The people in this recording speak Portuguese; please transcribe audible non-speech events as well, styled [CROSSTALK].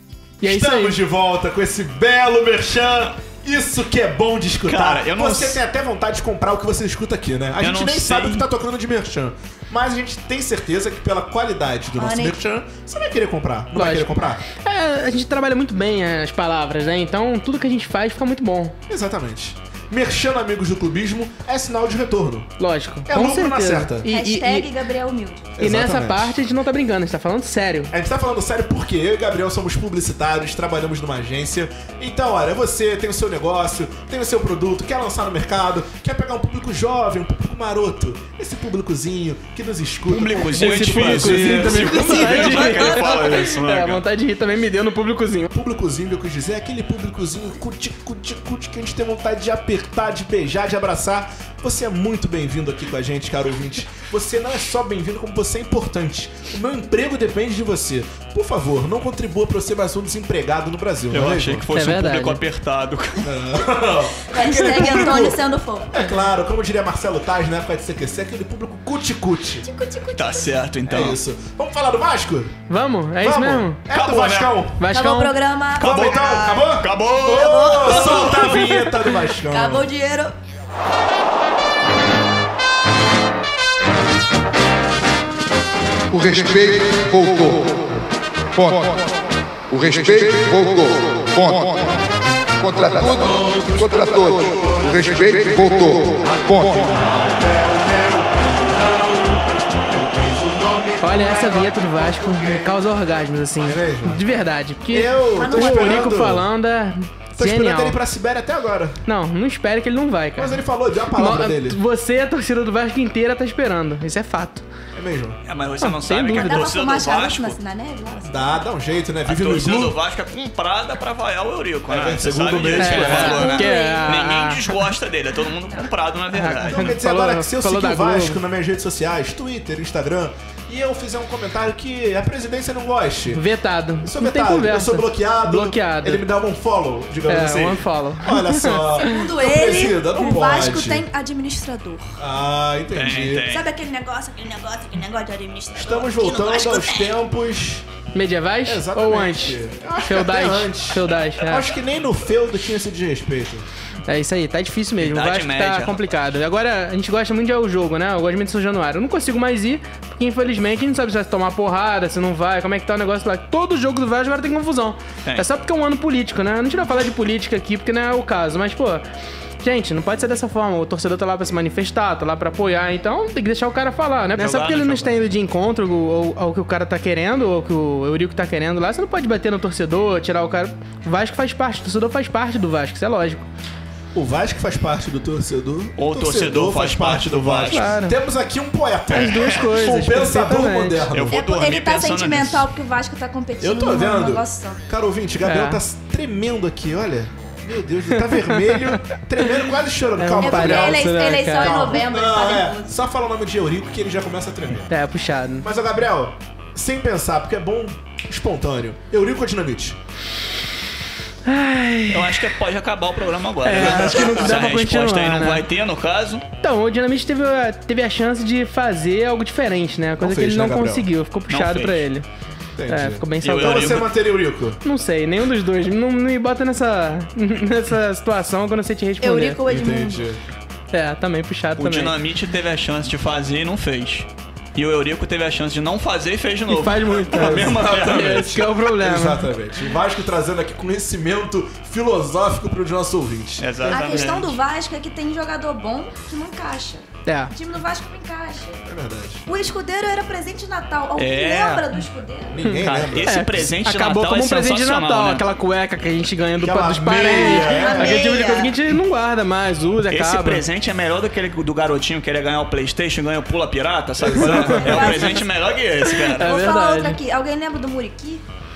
E é isso Estamos de volta com esse belo merchan. Isso que é bom de escutar. Cara, eu não Você sei- tem até vontade de comprar o que você escuta aqui, né? A Eu gente não nem sei. sabe o que tá tocando de merchan. Mas a gente tem certeza que pela qualidade do nosso Honey. merchan, você vai querer comprar. Não vai Lógico. querer comprar? É, a gente trabalha muito bem as palavras, né? Então tudo que a gente faz fica muito bom. Exatamente. Merchan, amigos do clubismo, é sinal de retorno. Lógico. É com lucro certeza. na certa. E, e- Hashtag e- Gabriel Humilde. e nessa Exatamente. parte a gente não tá brincando, a gente tá falando sério. A gente tá falando sério porque eu e o Gabriel somos publicitários, trabalhamos numa agência. Então, olha, você tem o seu negócio, tem o seu produto, quer lançar no mercado, quer pegar um público jovem, um público maroto. Esse públicozinho que nos escuta. Públicozinho é Esse difícil. públicozinho também Segunda vez, né, que ele fala isso, né, É, a cara? vontade de rir também me deu no públicozinho. É, Públicozinho, que eu quis dizer, é aquele públicozinho cuti, cuti, cuti, que a gente tem vontade de apertar, de beijar, de abraçar. Você é muito bem-vindo aqui com a gente, caro ouvinte. Você não é só bem-vindo, como você é importante. O meu emprego depende de você. Por favor, não contribua para eu ser mais um desempregado no Brasil. Eu não é achei mesmo? que fosse um público apertado. [LAUGHS] [LAUGHS] Hashtag Aquele Antônio público- sendo fofo. É claro, como diria Marcelo Taz na época de CQC, aquele público cuti-cuti. Tá certo, então. É isso. Vamos falar do Vasco? Vamos, é isso Vamos. mesmo. É do Vascão. Acabou o programa. Acabou então? Acabou? Acabou! Ô, solta a vinheta do Vascão. Acabou o dinheiro. O respeito voltou. Ponto. O respeito voltou. Ponto. Contra tudo e contra todos. O respeito voltou. Ponto. Olha, essa vinheta do Vasco me causa orgasmos, assim. De verdade. Porque Eu tô o esperando- Nico falando é Tô genial. esperando ele ir pra Sibéria até agora. Não, não espere que ele não vai, cara. Mas ele falou, deu a palavra Não, [LAUGHS] dele. Você, a torcida do Vasco inteira, tá esperando. Isso é fato. É mesmo. É, mas você Ah, não sem sabe que a dúvida. Dá pra torcida fumar do charuto Vasco. mas na neve? lá? Dá, dá um jeito, né? A Vive no torcida iglu. do Vasco é comprada pra vaiar o Eurico, É, né? Você segundo sabe disso mês, que ele é. falou, né? Porque a- Ninguém desgosta dele, é todo mundo comprado, na verdade. Então quer dizer agora que se eu seguir o Vasco nas minhas redes sociais, Twitter, Instagram, e eu fizer um comentário que a presidência não goste. Vetado. Eu sou Não tem é vetado, eu conversa. sou bloqueado. Bloqueado. Ele me dá um follow, digamos É, assim. um unfollow. Olha só. Segundo não ele, precisa, não o Vasco pode. tem administrador. Ah, entendi. É. Sabe aquele negócio, aquele negócio, aquele negócio de administrador? Estamos Aqui no voltando Vasco aos tem. tempos. Medievais? Exatamente. Ou antes? Eu acho que Feudais. até antes. Feudais, é. Acho que nem no feudo tinha esse desrespeito. É isso aí, tá difícil mesmo. Idade o Vasco média, tá rapaz. complicado. Agora, a gente gosta muito de ir ao jogo, né? Eu gosto muito de São Januário. Eu não consigo mais ir, porque infelizmente a gente não sabe se vai tomar porrada, se não vai, como é que tá o negócio lá. Todo jogo do Vasco agora tem confusão. Tem. É só porque é um ano político, né? Eu não tira falar de política aqui, porque não é o caso, mas, pô. Gente, não pode ser dessa forma. O torcedor tá lá pra se manifestar, tá lá pra apoiar, então tem que deixar o cara falar, né? Não é só Jogar porque no ele não está indo de encontro ou- ao, ao que o cara tá querendo, ou ao que o Eurico tá querendo lá, você não pode bater no torcedor, tirar o cara. O Vasco faz parte, o torcedor faz parte do Vasco, isso é lógico. O Vasco faz parte do torcedor. Ou o torcedor faz parte do Vasco. Claro. Temos aqui um poeta. As duas Um coisas, pensador perfeitamente. moderno. Eu vou É, dormir Ele tá sentimental porque o Vasco tá competindo. Eu tô num vendo. negócio só. Cara ouvinte, Gabriel É. tá tremendo aqui, olha. Meu Deus, ele tá vermelho, [LAUGHS] tremendo, quase chorando. É um Calma, palhaço, Gabriel. né, Ele- é eleição cara? em Calma. novembro, ele Não, tá é. Só fala o nome de Eurico que ele já começa a tremer. É, puxado. Mas, ó, Gabriel, sem pensar, porque é bom espontâneo. Eurico ou Dinamite? Eu acho que pode acabar o programa agora. É, né? acho que não dá Essa pra resposta aí continuar, não né? vai ter, no caso. Então, o Dinamite teve a, teve a chance de fazer algo diferente, né? Coisa que fez, ele né, não Gabriel? conseguiu, ficou Não puxado fez. pra ele. É, ficou bem saudável. Então você manteria Eurico? Não sei, nenhum dos dois. Não, não me bota nessa, [LAUGHS] nessa situação que eu não sei te responder. Eurico ou Edmundo? Entendi. É, também puxado O também. Dinamite teve a chance de fazer e não fez. E o Eurico teve a chance de não fazer e fez de novo. E faz muito. [LAUGHS] A mesma Exatamente. Esse que é o problema. Exatamente. O Vasco trazendo aqui conhecimento filosófico pro nosso ouvinte. É, A questão do Vasco é que tem jogador bom que não encaixa. É. O time do Vasco não encaixa. É verdade. O escudeiro era presente de Natal. Alguém É. lembra do escudeiro? Ninguém Cara, lembra. esse É, presente de Acabou Natal como um é presente de sensacional, Natal, né? aquela cueca que a gente ganha do, Aquela dos parentes. meia, é. Aquele tipo de coisa que a Meia. gente não guarda mais, usa, Esse acaba. presente é melhor do que aquele do garotinho que ele ia ganhar o Playstation e ganha o Pula Pirata, sabe? qual é? É um presente melhor que esse, É cara. Vou falar outra aqui. Alguém lembra do Muriqui?